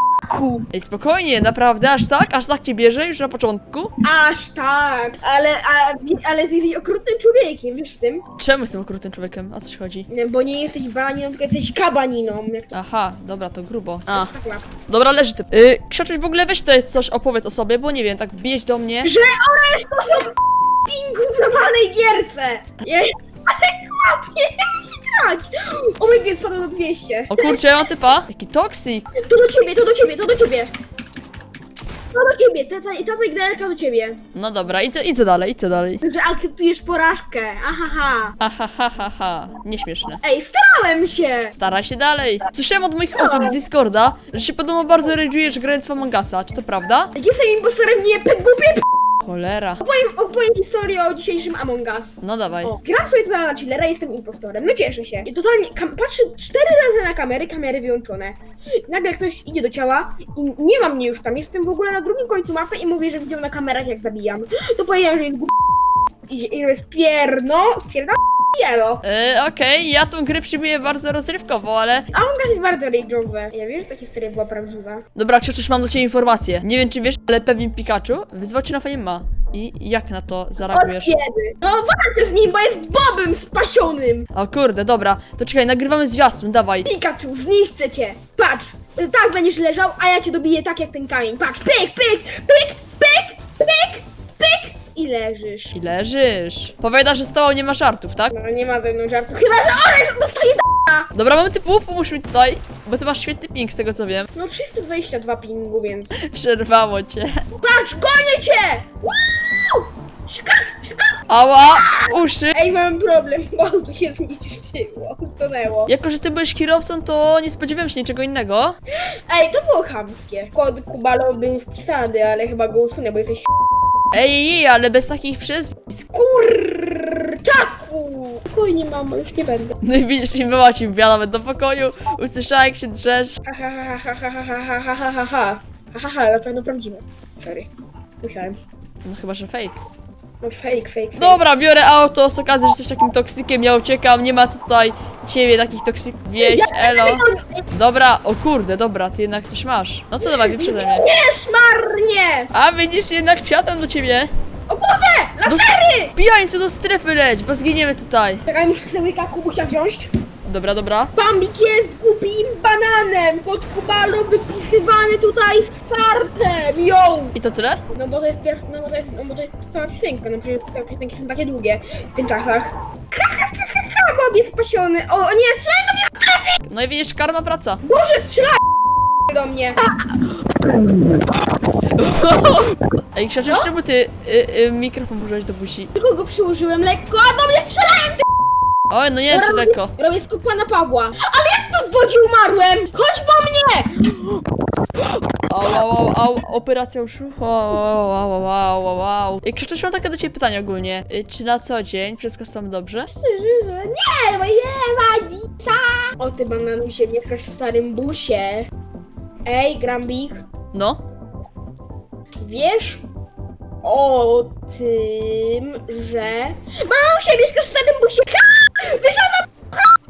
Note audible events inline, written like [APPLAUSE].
Ku. Ej, spokojnie, naprawdę, aż tak? Aż tak cię bierze już na początku? Aż tak. Ale, a, ale ty jesteś okrutnym człowiekiem, wiesz w tym? Czemu jestem okrutnym człowiekiem? O co ci chodzi? Nie, Bo nie jesteś bananiną, tylko jesteś kabaniną. Jak to Aha, dobra, to grubo. A, jest tak dobra, leży ty. Yy, Ksiączuś, w ogóle weź tutaj coś opowiedz o sobie, bo nie wiem, tak wbijeć do mnie. Że one to są [LAUGHS] pingu w normalnej gierce. Ja, [LAUGHS] ale chłopie, grać. O mój pies spadł na 200. O kurczę, ja mam typa. Jaki toksik. To do ciebie, to do ciebie, to do ciebie. To do ciebie, tata, tata Ignaelka do ciebie. No dobra, i co, i co dalej, i co dalej? Że akceptujesz porażkę. Ahaha. Ha, ha, ha, ha. Nieśmieszne. Ej, starałem się. Staraj się dalej. Słyszałem od moich osób z Discorda, że się podobno bardzo rage'ujesz grając w Among Usa. Czy to prawda? Jestem impostorem, nie głupie p- Cholera. Opowiem, opowiem historię o dzisiejszym Among Us. No dawaj. O, gram sobie tutaj na chillera, jestem impostorem, no cieszę się. I totalnie, kam- patrzę cztery razy na kamery, kamery wyłączone. Nagle ktoś idzie do ciała i nie ma mnie już tam, jestem w ogóle na drugim końcu mapy i mówię, że widział na kamerach jak zabijam. To powiedziałem, że jest głup... I, i że jest pierno, spierda jelo. Yy, okej, ja tą grę przyjmuję bardzo rozrywkowo, ale... Among Us jest bardzo rage'owe. Ja wiem, że ta historia była prawdziwa. Dobra, Krzysztof, mam do ciebie informację. Nie wiem, czy wiesz, ale pewien Pikachu wyzwał cię na fame ma. I jak na to Od zareagujesz? kiedy? No walczę z nim, bo jest bobem spasionym. O kurde, dobra. To czekaj, nagrywamy zwiastun, dawaj. Pikachu, zniszczę cię! Patrz! y, Tak będziesz leżał, a ja cię dobiję tak jak ten kamień. Patrz, pyk, pyk, pyk, pyk i leżysz. I leżysz. Powiadasz, że z tobą nie ma żartów, tak? No nie ma ze mną żartu, chyba że Oresz dostaje d- Dobra, mamy typów, pomóż mi tutaj. Bo ty masz świetny ping, z tego co wiem. No 322 pingu, więc... Przerwało cię. Patrz, gonię cię! Woo! Szkat, szkat! Ała, uszy. Ej, mam problem, bo auto się zniszczyło, utonęło. Jako, że ty byłeś kierowcą, to nie spodziewałem się niczego innego. Ej, to było chamskie. Kod Kubalo był wpisany, ale chyba go usunę, bo jesteś Ej, ej, ale bez takich przyzwisk. kurczaku! Spokojnie, mamo, już nie będę. [LAUGHS] No i widzisz, i była ci wbija nawet do pokoju. Usłyszała, jak się drzesz. Ha ha ha ha ha ha ha ha ha ha ha ha ha na pewno prawdziwe. Sorry. Musiałem. No chyba, że fake. No fake, fake, fake. Dobra, biorę auto z okazji, że jesteś takim toksykiem, ja uciekam, nie ma co tutaj ciebie takich toksyków wieść, elo. Dobra, o kurde, dobra, ty jednak coś masz. No to dawaj, wyprzedzaj mnie. Nie, szmarnie! A widzisz, jednak wsiadam do ciebie. O kurde! Lasery! Pijańcu do strefy leć, bo zginiemy tutaj. Czekaj, muszę sobie łyka kubusia wziąć. Dobra, dobra. Bambik jest głupim bananem! Kod Kubalo wypisywany tutaj z fartem! Yo! I to tyle? No bo to jest pierwsza, no bo to jest, no bo to jest cała piosenka, no przecież te piosenki są takie długie w tych czasach. Ha ha ha ha ha, Bob jest spasiony! O nie, strzelaj do mnie! No i widzisz, karma wraca. Boże, strzelaj do mnie! Ej, Krzysztof, czemu ty y, y, mikrofon włożyłeś do buzi? Tylko go przyłożyłem lekko, a do mnie strzelają! Oj, no nie wiem, czy lekko. Robię skok pana Pawła. Ale jak to w wodzie umarłem? Chodź po mnie! Au, au, au, au, operacja uszu. Au, au, au, au, au, au. Ej, Krzysztof, mam takie do ciebie pytanie ogólnie. Y, Czy na co dzień wszystko są dobrze? Szczerze, że nie, bo nie ma nic. O ty bananusie, mieszkasz w starym busie. Ej, Grambik, No. wiesz o tym, że... Bananusie, mieszkasz w starym busie. Ha!